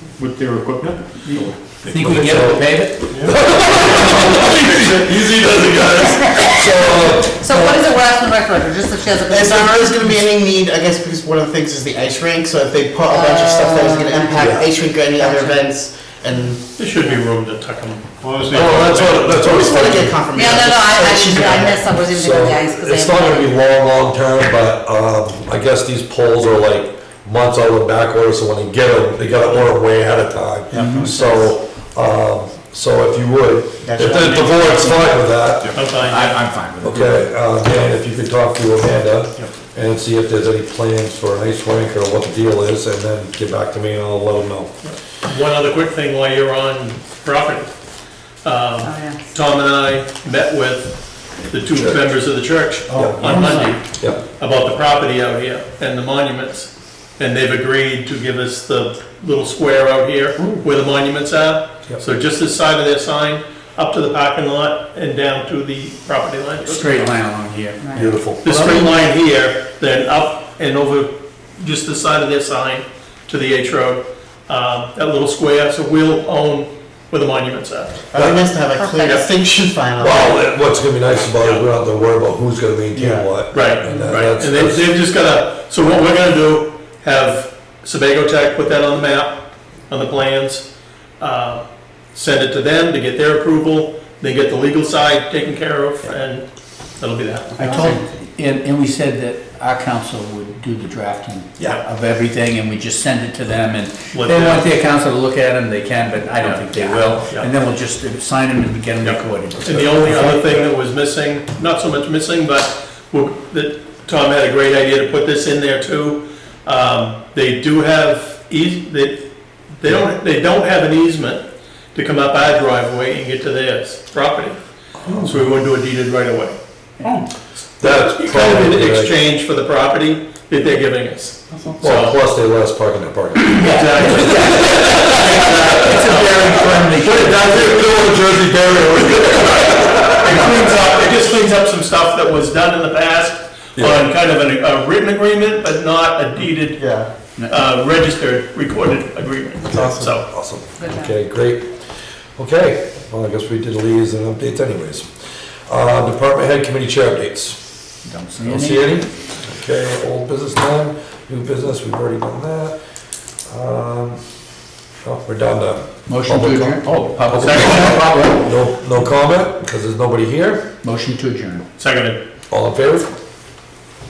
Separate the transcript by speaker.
Speaker 1: with their equipment.
Speaker 2: Think we can get them to pave it?
Speaker 3: easy does it, guys. So, uh,
Speaker 4: So what is it we're asking the rec director, just that she has a
Speaker 5: There's
Speaker 4: concern?
Speaker 5: not really gonna be any need, I guess, because one of the things is the ice rink, so if they put a bunch of stuff that is gonna impact
Speaker 3: Yeah.
Speaker 5: the ice rink or any other events, and.
Speaker 1: There should be room to tuck them. Honestly.
Speaker 3: oh, that's what, that's what. I was
Speaker 5: We just wanna
Speaker 3: thinking.
Speaker 5: get confirmation.
Speaker 4: Yeah, no, no, I, I just, I missed, I wasn't even
Speaker 3: So,
Speaker 4: gonna be ice, because I.
Speaker 3: it's not gonna be long, long term, but, um, I guess these polls are like months out of the back order, so when they get them, they gotta order 'em way ahead of time. So, um, so if you would, if the
Speaker 5: That's
Speaker 3: if the board's fine with that,
Speaker 1: I'm fine.
Speaker 2: I'm fine with
Speaker 3: okay, uh, Dan, if you could talk to Amanda and see if there's any plans for an ice rink or what the deal is, and then get back to me and I'll let them know.
Speaker 6: One other quick thing while you're on property. Um,
Speaker 4: Oh, yeah.
Speaker 6: Tom and I met with the two
Speaker 3: Church. Oh,
Speaker 6: members of the church on Monday
Speaker 3: Yeah,
Speaker 6: about the property out here and the monuments. And they've agreed to give us the little square out here where the monuments are.
Speaker 3: Yep.
Speaker 6: So just this side of their sign, up to the parking lot and down to the property line.
Speaker 2: Straight line along here.
Speaker 4: Right.
Speaker 3: beautiful.
Speaker 6: The straight line here, then up and over just the side of their sign to the H Road, um, that little square, so we'll own where the monuments are.
Speaker 5: It'd be nice to have a clear
Speaker 4: Perfect.
Speaker 5: distinction final.
Speaker 3: Well, what's gonna be nice about it, we don't have to worry about who's gonna maintain what.
Speaker 6: Right,
Speaker 3: And that-
Speaker 6: right,
Speaker 3: that's-
Speaker 6: and they, they've just gotta, so what we're gonna do, have Sebago Tech put that on the map, on the plans, uh, send it to them to get their approval, they get the legal side taken care of, and that'll be that.
Speaker 2: I told, and, and we said that our council would do the drafting
Speaker 3: Yeah.
Speaker 2: of everything, and we just send it to them, and if
Speaker 6: Let
Speaker 2: they
Speaker 6: them-
Speaker 2: want their council to look at them, they can, but I don't think they will,
Speaker 6: Yeah.
Speaker 2: and then we'll just sign them and get them
Speaker 6: Yeah.
Speaker 2: recorded.
Speaker 6: And the only other thing that was missing, not so much missing, but we'll- that Tom had a great idea to put this in there too. Um, They do have, eas- they, they don't, they don't have an easement to come up our driveway and get to theirs property. So we wouldn't do a deeded right away.
Speaker 3: That's
Speaker 6: It's Kind of
Speaker 3: probably
Speaker 6: in
Speaker 3: the right.
Speaker 6: exchange for the property that they're giving us.
Speaker 3: Well,
Speaker 6: So-
Speaker 3: plus they let us park in that parking lot.
Speaker 6: Exactly.
Speaker 2: It's a very friendly.
Speaker 3: Jersey barrier.
Speaker 6: It cleans up, it just cleans up some stuff that was done in the past on kind of an- a written agreement, but not a deeded
Speaker 5: Yeah.
Speaker 6: uh, registered, recorded agreement.
Speaker 5: awesome.
Speaker 6: So,
Speaker 3: Awesome.
Speaker 4: Good job.
Speaker 3: Okay, great. Okay, well, I guess we did leaves and updates anyways. Uh, department head committee chair updates.
Speaker 2: Don't see
Speaker 3: Don't
Speaker 2: any.
Speaker 3: see any? Okay, old business done, new business, we've already done that. Um, oh, we're down to
Speaker 2: Motion to
Speaker 3: Public
Speaker 2: adjourn, oh, public
Speaker 3: no, no comment, because there's nobody here.
Speaker 2: Motion to adjourn.
Speaker 6: seconded.
Speaker 3: All in favor?